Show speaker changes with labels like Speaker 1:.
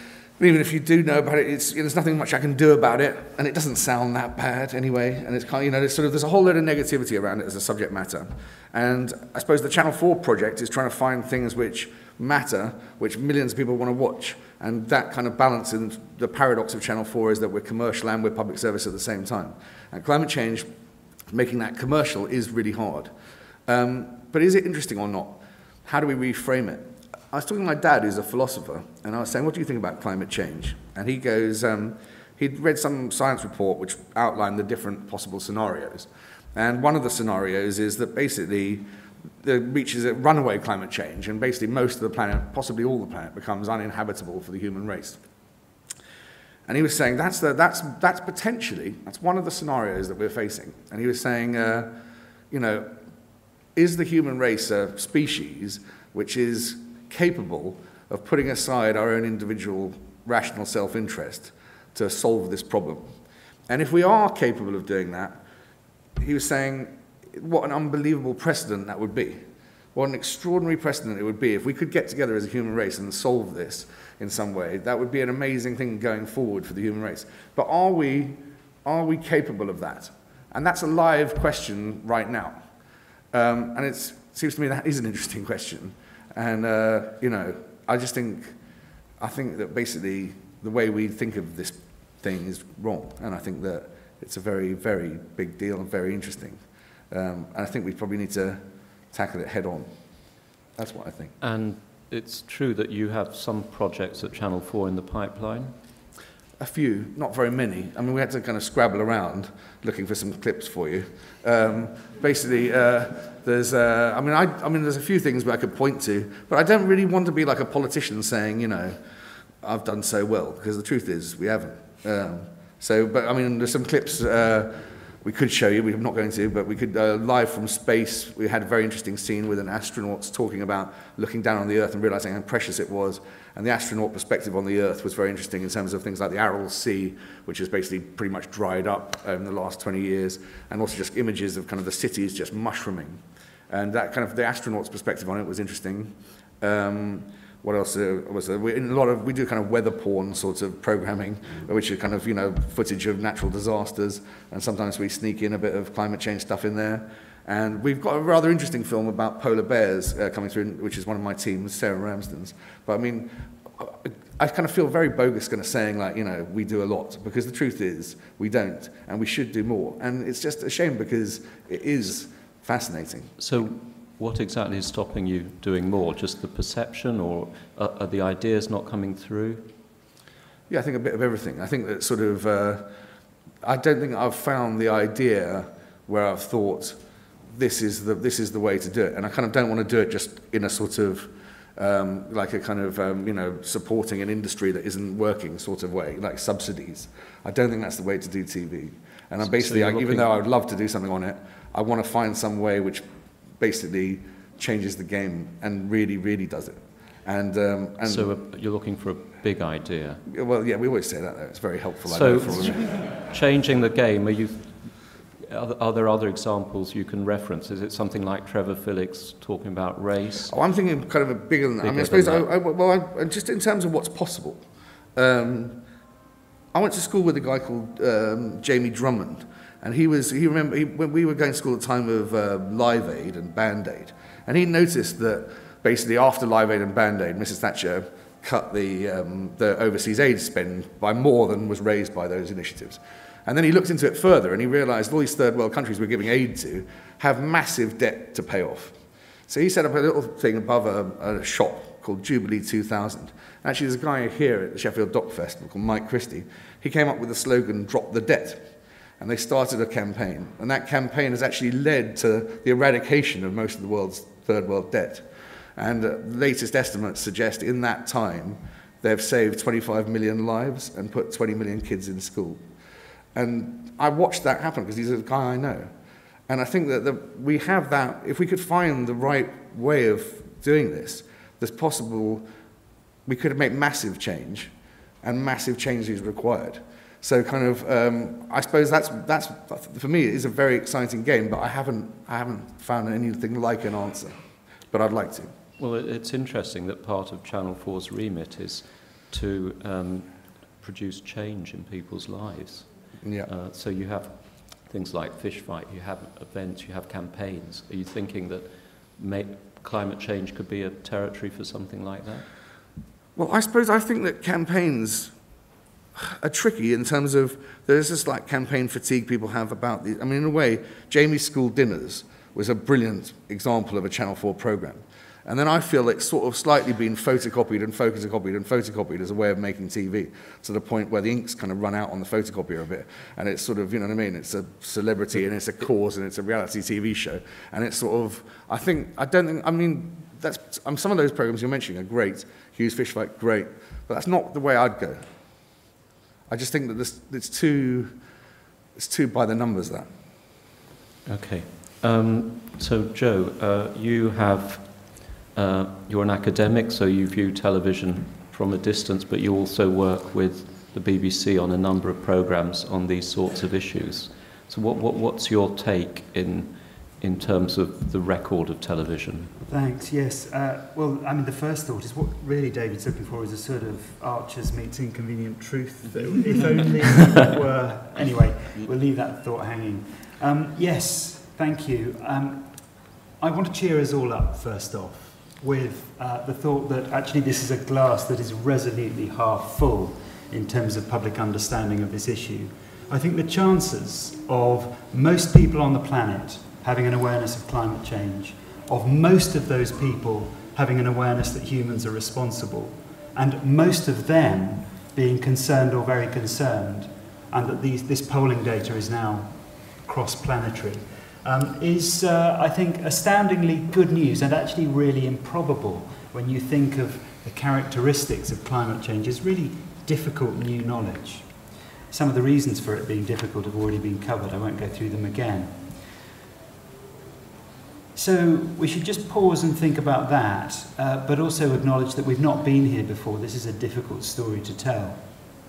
Speaker 1: Even if you do know about it, there's nothing much I can do about it, and it doesn't sound that bad anyway. And it's kind of, you know, there's sort of there's a whole load of negativity around it as a subject matter. And I suppose the Channel 4 project is trying to find things which matter, which millions of people want to watch. And that kind of balance in the paradox of Channel 4 is that we're commercial and we're public service at the same time. And climate change, making that commercial is really hard. Um, but is it interesting or not? How do we reframe it? I was talking to my dad, who's a philosopher, and I was saying, What do you think about climate change? And he goes, um, He'd read some science report which outlined the different possible scenarios. And one of the scenarios is that basically there reaches a runaway climate change, and basically most of the planet, possibly all the planet, becomes uninhabitable for the human race. And he was saying that's, the, that's, that's potentially, that's one of the scenarios that we're facing. And he was saying, uh, you know, is the human race a species which is capable of putting aside our own individual rational self-interest to solve this problem? And if we are capable of doing that, he was saying, what an unbelievable precedent that would be. What an extraordinary precedent it would be if we could get together as a human race and solve this in some way. That would be an amazing thing going forward for the human race. But are we, are we capable of that? And that's a live question right now. Um, and it seems to me that is an interesting question. And, uh, you know, I just think, I think that basically the way we think of this thing is wrong. And I think that it's a very, very big deal and very interesting. Um, and I think we probably need to tackle it head on. That's what I think.
Speaker 2: And it's true that you have some projects at Channel 4 in the pipeline.
Speaker 1: A few, not very many. I mean, we had to kind of scrabble around looking for some clips for you. Um, basically, uh, there's, uh, I mean, I, I mean, there's a few things I could point to, but I don't really want to be like a politician saying, you know, I've done so well, because the truth is we haven't. Um, so, but I mean, there's some clips uh, we could show you, we're not going to, but we could, uh, live from space, we had a very interesting scene with an astronaut talking about looking down on the Earth and realizing how precious it was. And the astronaut perspective on the Earth was very interesting in terms of things like the Aral Sea, which has basically pretty much dried up um, in the last 20 years, and also just images of kind of the cities just mushrooming. And that kind of, the astronaut's perspective on it was interesting. Um, what else uh, was there? We, in a lot of we do kind of weather porn sorts of programming, which are kind of you know footage of natural disasters, and sometimes we sneak in a bit of climate change stuff in there. And we've got a rather interesting film about polar bears uh, coming through, which is one of my teams, Sarah Ramsden's. But I mean, I kind of feel very bogus kind of saying like, you know, we do a lot, because the truth is we don't, and we should do more. And it's just a shame because it is fascinating.
Speaker 2: So, what exactly is stopping you doing more? Just the perception, or are, are the ideas not coming through?
Speaker 1: Yeah, I think a bit of everything. I think that sort of, uh, I don't think I've found the idea where I've thought, this is the this is the way to do it. And I kind of don't want to do it just in a sort of um, like a kind of um, you know supporting an industry that isn't working sort of way, like subsidies. I don't think that's the way to do TV. And I'm basically,
Speaker 2: so
Speaker 1: I, even though I would love to do something on it, I want to find some way which basically changes the game and really, really does it. And, um, and
Speaker 2: So uh, you're looking for a big idea.
Speaker 1: well, yeah, we always say that though. It's very helpful.
Speaker 2: So changing the game, are you? Are there- are there other examples you can reference? Is it something like Trevor Phillips talking about race?
Speaker 1: Oh, I'm thinking kind of a bigger than that. I mean, I
Speaker 2: Bigger
Speaker 1: suppose, I, I, well, I, just in terms of what's possible, um, I went to school with a guy called um, Jamie Drummond, and he was, he remember, he, when we were going to school at the time of uh, Live Aid and Band Aid, and he noticed that basically after Live Aid and Band Aid, Mrs. Thatcher cut the, um, the overseas aid spend by more than was raised by those initiatives. And then he looked into it further and he realized all these third world countries we're giving aid to have massive debt to pay off. So he set up a little thing above a, a shop called Jubilee 2000. Actually, there's a guy here at the Sheffield Doc Festival called Mike Christie. He came up with the slogan, Drop the Debt. And they started a campaign. And that campaign has actually led to the eradication of most of the world's third world debt. And uh, latest estimates suggest in that time, they've saved 25 million lives and put 20 million kids in school. And I watched that happen because he's a guy I know. And I think that the, we have that, if we could find the right way of doing this, there's possible, we could make massive change, and massive change is required. So kind of, um, I suppose that's, that's, for me, it is a very exciting game, but I haven't, I haven't found anything like an answer. But I'd like to.
Speaker 2: Well, it's interesting that part of Channel 4's remit is to um, produce change in people's lives.
Speaker 1: Yeah.
Speaker 2: Uh, so you have things like Fish Fight, you have events, you have campaigns. Are you thinking that ma- climate change could be a territory for something like that?
Speaker 1: Well, I suppose I think that campaigns are tricky in terms of there's this like campaign fatigue people have about these. I mean, in a way, Jamie's School Dinners was a brilliant example of a Channel 4 program. And then I feel it's sort of slightly been photocopied and photocopied and photocopied as a way of making TV to the point where the ink's kind of run out on the photocopier a bit. And it's sort of, you know what I mean? It's a celebrity and it's a cause and it's a reality TV show. And it's sort of, I think, I don't think, I mean, that's, um, some of those programs you're mentioning are great. Hugh's Fish Fight, great. But that's not the way I'd go. I just think that this, it's too, it's too by the numbers, that.
Speaker 2: Okay. Um, so, Joe, uh, you have, uh, you're an academic, so you view television from a distance, but you also work with the BBC on a number of programs on these sorts of issues. So, what, what, what's your take in, in terms of the record of television?
Speaker 3: Thanks, yes. Uh, well, I mean, the first thought is what really David's looking for is a sort of Archer's meets inconvenient truth. if only it were. Anyway, we'll leave that thought hanging. Um, yes, thank you. Um, I want to cheer us all up, first off, with uh, the thought that actually this is a glass that is resolutely half full in terms of public understanding of this issue. I think the chances of most people on the planet having an awareness of climate change, of most of those people having an awareness that humans are responsible, and most of them being concerned or very concerned, and that these, this polling data is now cross-planetary, um, is, uh, I think, astoundingly good news and actually really improbable when you think of the characteristics of climate change as really difficult new knowledge. Some of the reasons for it being difficult have already been covered. I won't go through them again. So we should just pause and think about that, uh, but also acknowledge that we've not been here before. This is a difficult story to tell.